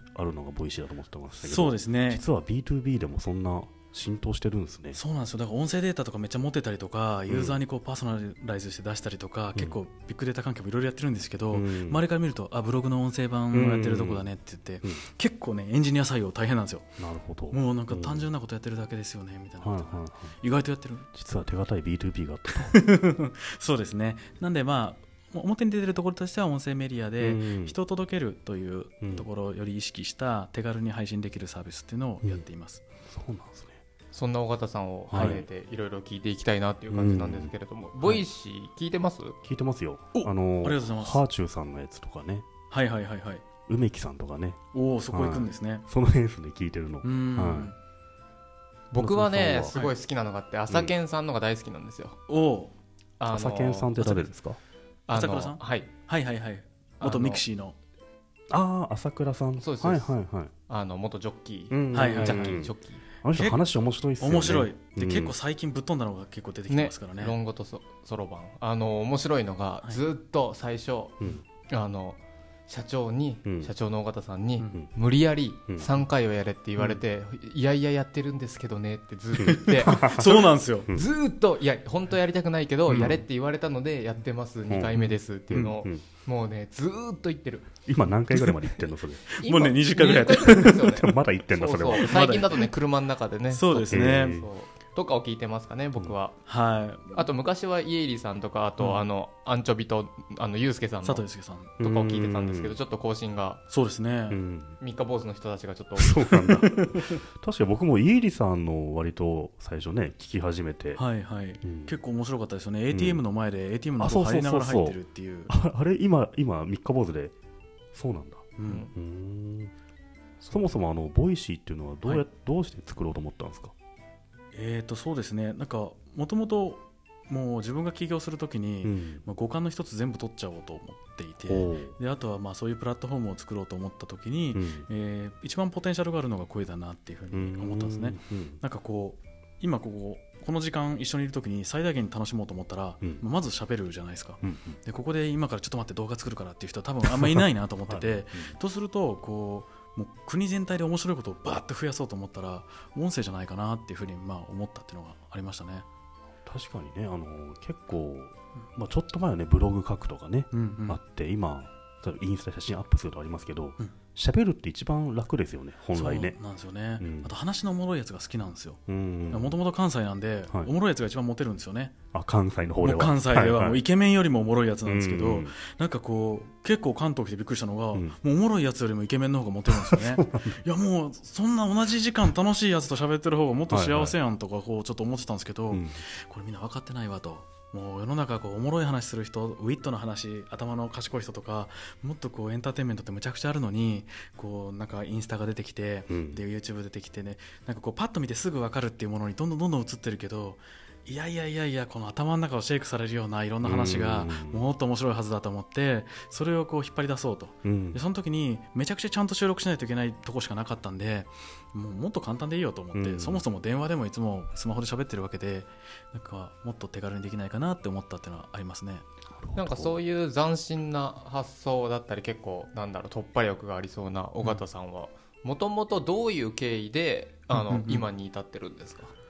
あるのがボイシーだと思ってましたけどそうですね実は B2B でもそんな浸透してるんですねそうなんですよだから音声データとかめっちゃ持ってたりとかユーザーにこうパーソナライズして出したりとか、ん結構ビッグデータ関係もいろいろやってるんですけど、うん周りから見るとあブログの音声版をやってるとこだねって言って、うんうん結構ねエンジニア採用大変なんですよなるほどもうなんか単純なことやってるだけですよねみたいなはこいと、はいはい意外とやってる実は手堅い B2B があったそうですねなんでまあ表に出てるところとしては音声メディアで、うん人を届けるというところをより意識した手軽に配信できるサービスっていうのをやっています、そうなんですねそんな尾形さんをはい含めていろいろ聞いていきたいなっていう感じなんですけれども、ボイシー聞いてます、聞いてますよおあのありがとうございますハーチューさんのやつとかねはいはいはいはい梅木さんとかねおおそこ行くんですね、その辺ですね聞いてるのうーん、は僕はね松すごい好きなのがあって朝健さんのが大好きなんですよ、おおあの朝健さんって誰ですかあの朝倉さんはいはいはいはいあの元ミクシーのああ朝倉さんそうですはいはいはいあの元ジョッキー、うんはいはいジャッキうーんジョッキーあの人話面白いっすよね面白いで、うん結構最近ぶっ飛んだのが結構出てきてねますからね論語とそそろばんあの面白いのが、はいずっと最初うんあの社長に、うん社長の尾形さんに、うん無理やりうん3回はやれって言われて、いやいややってるんですけどねってずっと言って そうなんですようんずーっといや本当やりたくないけど、うんやれって言われたのでやってます、2回目ですっていうのを、うんうんもうねずーっと言ってる今何回ぐらいまで行ってんのそ れもうね今20回ぐらいやって20回ですで よもねまだ行ってんだそそうれそはう最近だとね車の中でねそうですへねーそうとかを聞いてますかね僕は、はあと昔は家入さんとかあと、うんあのアンチョビとあのユうスケさんいの佐とかを藤祐介さん聞いてたんですけどうちょっと更新がそうですね、うん三日坊主の人たちがちょっとそうなんだ確か僕も家入さんの割と最初ね聞き始めて、はいはいうん結構面白かったですよね、ん ATM の前で ATM のあとそうこそう入りながら入ってるっていうああれ今今三日坊主でそうなんだううんんうーんそもそもあのボイシーっていうのはどうや、はいどうして作ろうと思ったんですかえっ、とそうですねなんかもともともう自分が起業するときに、んまあ、五感の一つ全部取っちゃおうと思っていておーであとはまあそういうプラットフォームを作ろうと思ったときに、うんえー一番ポテンシャルがあるのが声だなっていうふうに思ったんですね。うんなんかこう今こここの時間一緒にいる時に最大限に楽しもうと思ったら、うんまあまず喋るじゃないですかうんでここで今からちょっと待って動画作るからっていう人は多分あんまりいないなと思ってはいてとするとこうもう国全体で面白いことをバーッと増やそうと思ったら音声じゃないかなっていうふうにまあ思ったっていうのがありましたね。確かにねあの結構、まあ、ちょっと前はねブログ書くとかね、うんうんあって今例えばインスタで写真アップするとかありますけどうん喋、るって一番楽ですよね本来ねそうなんですよね、うんあと話のおもろいやつが好きなんですよももともと関西なんで、はいおもろいやつが一番モテるんですよねあ関西の方でもはう関西でいはもういイケメンよりもおもろいやつなんですけど、うんなんかこう結構関東来てびっくりしたのが、うんもうおもろいやつよりもイケメンの方がモテる んですよねいやもうそんな同じ時間楽しいやつと喋ってる方がもっと幸せやんとかこうちょっと思ってたんですけど、うんこれみんな分かってないわともう世の中こうおもろい話する人ウィットの話頭の賢い人とかもっとこうエンターテインメントってむちゃくちゃあるのにこうなんかインスタが出てきて、うんで YouTube 出てきてねなんかこうパッと見てすぐ分かるっていうものにどんどんどんどん映ってるけどいやいやいやいやこの頭の中をシェイクされるようないろんな話がうんもっと面白いはずだと思ってそれをこう引っ張り出そうとうんでその時にめちゃくちゃちゃんと収録しないといけないとこしかなかったんでもうもっと簡単でいいよと思って、うんそもそも電話でもいつもスマホで喋ってるわけでなんかもっと手軽にできないかなって思ったっていうのはありますねなんかそういう斬新な発想だったり結構なんだろう突破力がありそうな尾形さんはもともとどういう経緯であうんうのんうん今に至ってるんですか